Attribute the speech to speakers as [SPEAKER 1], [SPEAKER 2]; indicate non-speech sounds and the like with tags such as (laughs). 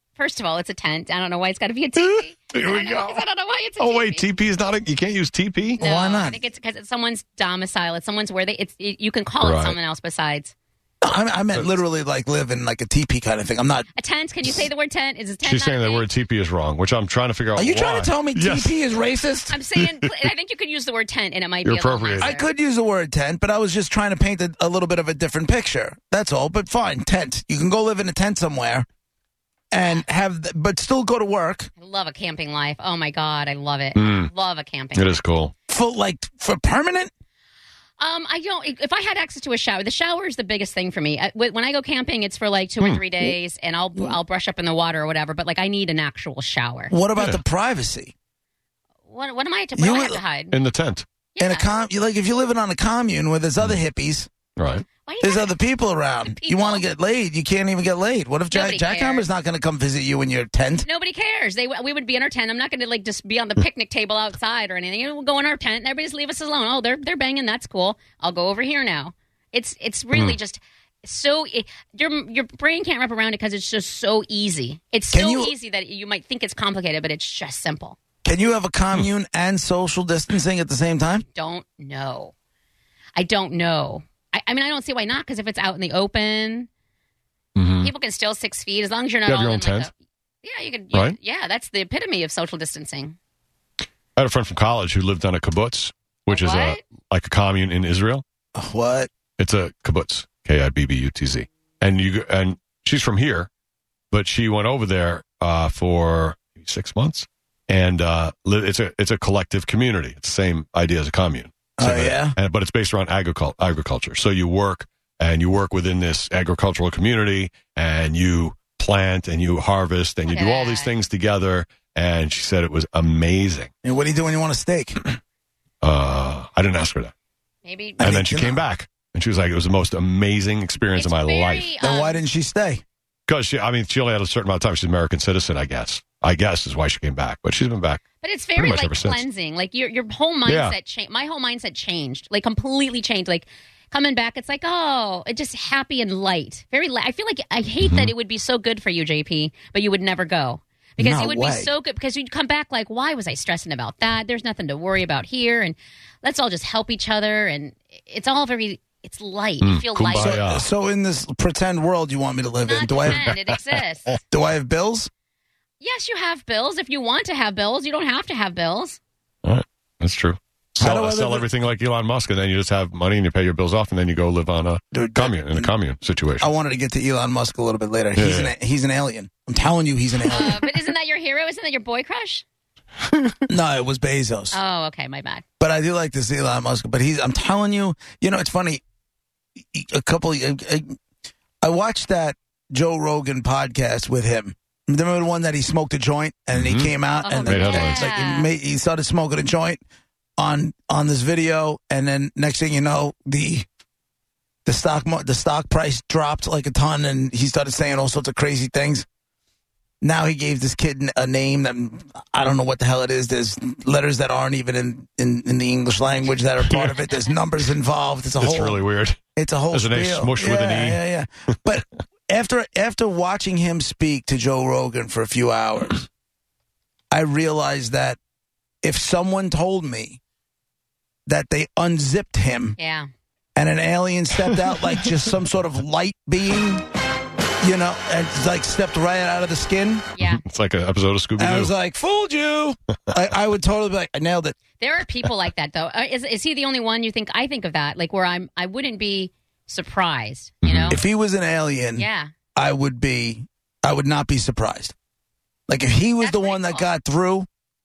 [SPEAKER 1] First of all, it's a tent. I don't know why it's got to be a TV.
[SPEAKER 2] (laughs) Here we go.
[SPEAKER 1] I don't know why it's. A
[SPEAKER 2] Oh, wait,
[SPEAKER 1] TV.
[SPEAKER 2] TP is not a. You can't use TP?
[SPEAKER 1] No,
[SPEAKER 3] Why not?
[SPEAKER 1] I think it's because it's someone's domicile. It's someone's where they. It's it, you can call
[SPEAKER 2] Right.
[SPEAKER 1] it someone else besides
[SPEAKER 3] I, I meant literally like live in like a teepee kind of thing. I'm not.
[SPEAKER 1] a tent. Can you say the word tent? Is a tent?
[SPEAKER 2] She's
[SPEAKER 1] not
[SPEAKER 2] saying
[SPEAKER 1] a
[SPEAKER 2] that
[SPEAKER 1] thing?
[SPEAKER 2] word TP is wrong, which I'm trying to figure out
[SPEAKER 3] Are you
[SPEAKER 2] why.
[SPEAKER 3] trying to tell me
[SPEAKER 2] Yes.
[SPEAKER 3] teepee is racist?
[SPEAKER 1] (laughs)
[SPEAKER 2] (laughs)
[SPEAKER 1] I'm saying. I think you could use the word tent, and it might
[SPEAKER 2] You're
[SPEAKER 1] be a little
[SPEAKER 2] appropriate.
[SPEAKER 1] nicer.
[SPEAKER 3] I could use the word tent, but I was just trying to paint a, a little bit of a different picture. That's all. But fine, tent. You can go live in a tent somewhere, and have, th- but still go to work
[SPEAKER 1] I love a camping life. Oh my god, I love it.
[SPEAKER 2] Hmm.
[SPEAKER 1] Love a camping.
[SPEAKER 2] It is cool.
[SPEAKER 3] for like for permanent.
[SPEAKER 1] Um, I don't. If I had access to a shower, the shower is the biggest thing for me. I- wh- When I go camping, it's for like two
[SPEAKER 3] Hmm.
[SPEAKER 1] or three days, and I'll I'll brush up in the water or whatever. But like, I need an actual shower.
[SPEAKER 3] What about
[SPEAKER 2] Yeah.
[SPEAKER 3] the privacy?
[SPEAKER 1] What what am I to? What
[SPEAKER 3] You
[SPEAKER 1] do I
[SPEAKER 3] would-
[SPEAKER 1] have to hide?
[SPEAKER 2] In the tent.
[SPEAKER 3] In a
[SPEAKER 1] Yeah.
[SPEAKER 3] com, you- like if you're living on a commune where there's other hippies,
[SPEAKER 2] Right.
[SPEAKER 1] Why do you
[SPEAKER 3] there's
[SPEAKER 1] have-
[SPEAKER 3] other people around. You
[SPEAKER 1] People.
[SPEAKER 3] want to get laid, you can't even get laid. What if Jack
[SPEAKER 1] Nobody
[SPEAKER 3] Jackhammer's
[SPEAKER 1] cares.
[SPEAKER 3] not going to come visit you in your tent?
[SPEAKER 1] Nobody cares. They we would be in our tent. I'm not going to like just be on the
[SPEAKER 3] Hmm.
[SPEAKER 1] picnic table outside or anything. You know, We'll go in our tent. and Everybody just leave us alone. Oh, they're they're banging. That's cool. I'll go over here now. It's it's
[SPEAKER 3] Hmm.
[SPEAKER 1] really just so it, your your brain can't wrap around it because it's just so easy. It's
[SPEAKER 3] Can
[SPEAKER 1] so
[SPEAKER 3] you-
[SPEAKER 1] easy that you might think it's complicated, but it's just simple.
[SPEAKER 3] Can you have a commune and social distancing at the same time?
[SPEAKER 1] don't know. I don't know. I, I mean, I don't see why not. Because if it's out in the open,
[SPEAKER 3] Mm-hmm.
[SPEAKER 2] Mhm.
[SPEAKER 1] people can still six feet as long as you're not
[SPEAKER 2] You have
[SPEAKER 1] all
[SPEAKER 2] your
[SPEAKER 1] in
[SPEAKER 2] own
[SPEAKER 1] like,
[SPEAKER 2] tent?
[SPEAKER 1] a- yeah, you could. You,
[SPEAKER 2] Right?
[SPEAKER 1] Yeah, that's the epitome of social distancing.
[SPEAKER 2] I had a friend from college who lived on a kibbutz, which is uh, a,
[SPEAKER 1] What?
[SPEAKER 2] like a commune in Israel.
[SPEAKER 3] What?
[SPEAKER 2] It's a kibbutz, K I B B U T Z. And you and she's from here, but she went over there uh, for six months, and uh, li- it's a it's a collective community. It's the same idea as a commune.
[SPEAKER 3] Oh,
[SPEAKER 2] Same idea.
[SPEAKER 3] yeah?
[SPEAKER 2] And, but it's based around agricul- agriculture. So you work and you work within this agricultural community, and you plant and you harvest and you
[SPEAKER 1] Look
[SPEAKER 2] do
[SPEAKER 1] at
[SPEAKER 2] all these
[SPEAKER 1] that.
[SPEAKER 2] things together. And she said it was amazing.
[SPEAKER 3] And what do you do when you want a steak?
[SPEAKER 2] Uh, I didn't ask her that.
[SPEAKER 1] Maybe
[SPEAKER 3] I
[SPEAKER 2] and
[SPEAKER 3] mean,
[SPEAKER 2] then she
[SPEAKER 3] you
[SPEAKER 2] came
[SPEAKER 3] know.
[SPEAKER 2] back and she was like, it was the most amazing experience
[SPEAKER 1] it's
[SPEAKER 2] of my
[SPEAKER 1] very,
[SPEAKER 2] life.
[SPEAKER 3] Then
[SPEAKER 1] um,
[SPEAKER 3] why didn't she stay?
[SPEAKER 2] Because she, I mean, she only had a certain amount of time. She's an American citizen, I guess. I guess is why she came back, but she's been back.
[SPEAKER 1] But it's
[SPEAKER 2] Pretty
[SPEAKER 1] very
[SPEAKER 2] much
[SPEAKER 1] like
[SPEAKER 2] ever since.
[SPEAKER 1] cleansing. Like your your whole mindset
[SPEAKER 2] Yeah.
[SPEAKER 1] changed. My whole mindset changed. Like completely changed. Like coming back, it's like oh, it just happy and light. Very. Light. I feel like I hate
[SPEAKER 2] Mm-hmm.
[SPEAKER 1] that it would be so good for you, JP, but you would never go because
[SPEAKER 3] No
[SPEAKER 1] it would
[SPEAKER 3] way.
[SPEAKER 1] be so good because you'd come back like why was I stressing about that? There's nothing to worry about here, and let's all just help each other, and it's all very It's light.
[SPEAKER 2] Mm,
[SPEAKER 1] you feel
[SPEAKER 2] kumbaya. (laughs)
[SPEAKER 1] light.
[SPEAKER 2] Yeah.
[SPEAKER 3] So in this pretend world you want me to live in,
[SPEAKER 1] Not
[SPEAKER 3] do I have,
[SPEAKER 2] (laughs)
[SPEAKER 1] pretend, it exists.
[SPEAKER 3] do I have bills?
[SPEAKER 1] Yes, you have bills. If you want to have bills, you don't have to
[SPEAKER 2] (laughs)
[SPEAKER 1] have bills.
[SPEAKER 2] That's true.
[SPEAKER 3] How do
[SPEAKER 2] Sell,
[SPEAKER 3] I
[SPEAKER 2] sell
[SPEAKER 3] live-
[SPEAKER 2] everything like Elon Musk, and then you just have money and you pay your bills off, and then you go live on a
[SPEAKER 3] Dude,
[SPEAKER 2] commune in a commune situation.
[SPEAKER 3] I wanted to get to Elon Musk a little bit later.
[SPEAKER 2] Yeah,
[SPEAKER 3] he's
[SPEAKER 2] yeah.
[SPEAKER 3] an he's an alien. I'm telling you, he's an alien.
[SPEAKER 1] (laughs) Uh, but isn't that your hero? Isn't that your boy crush?
[SPEAKER 3] no, it was Bezos.
[SPEAKER 1] Oh, okay, my bad.
[SPEAKER 3] But I do like this Elon Musk. But he's, I'm telling you, you know, it's funny. A couple, I, I- I watched that Joe Rogan podcast with him. Remember the one that he smoked a joint and
[SPEAKER 2] Mhm.
[SPEAKER 3] he came out and
[SPEAKER 1] Oh,
[SPEAKER 3] the-
[SPEAKER 2] Great
[SPEAKER 3] and
[SPEAKER 2] headlines.
[SPEAKER 3] it's like
[SPEAKER 1] yeah.
[SPEAKER 3] he, made, he started smoking a joint on on this video, and then next thing you know, the the stock mar- the stock price dropped like a ton, and he started saying all sorts of crazy things. Now he gave this kid a name that I don't know what the hell it is. There's letters that aren't even in, in, in the English language that are part of it.
[SPEAKER 2] (laughs)
[SPEAKER 3] There's numbers involved. It's a
[SPEAKER 2] It's
[SPEAKER 3] whole
[SPEAKER 2] really weird.
[SPEAKER 3] it's a whole
[SPEAKER 2] There's an A
[SPEAKER 3] spiel.
[SPEAKER 2] smush
[SPEAKER 3] yeah,
[SPEAKER 2] with an E.
[SPEAKER 3] Yeah, yeah.
[SPEAKER 2] (laughs)
[SPEAKER 3] But after after watching him speak to Joe Rogan for a few hours, I realized that if someone told me that they unzipped him
[SPEAKER 1] Yeah.
[SPEAKER 3] and an alien stepped out
[SPEAKER 2] (laughs)
[SPEAKER 3] like just some sort of light being, you know, and like stepped right out of the skin,
[SPEAKER 1] Yeah.
[SPEAKER 2] (laughs) It's like an episode of
[SPEAKER 3] I
[SPEAKER 2] Scooby
[SPEAKER 3] was
[SPEAKER 2] Doo.
[SPEAKER 3] like, fooled
[SPEAKER 2] (laughs)
[SPEAKER 3] you. I, I would totally be like, I nailed it.
[SPEAKER 1] There are people like that though. Uh, Is is he the only one you think I think of that? Like where I'm I wouldn't be surprised, you
[SPEAKER 2] Mhm.
[SPEAKER 1] know?
[SPEAKER 3] Mm-hmm. If he was an alien,
[SPEAKER 1] yeah.
[SPEAKER 3] I would be, I would not be surprised. Like if he was
[SPEAKER 1] That's
[SPEAKER 3] the
[SPEAKER 1] pretty
[SPEAKER 3] one that
[SPEAKER 1] cool.
[SPEAKER 3] got through.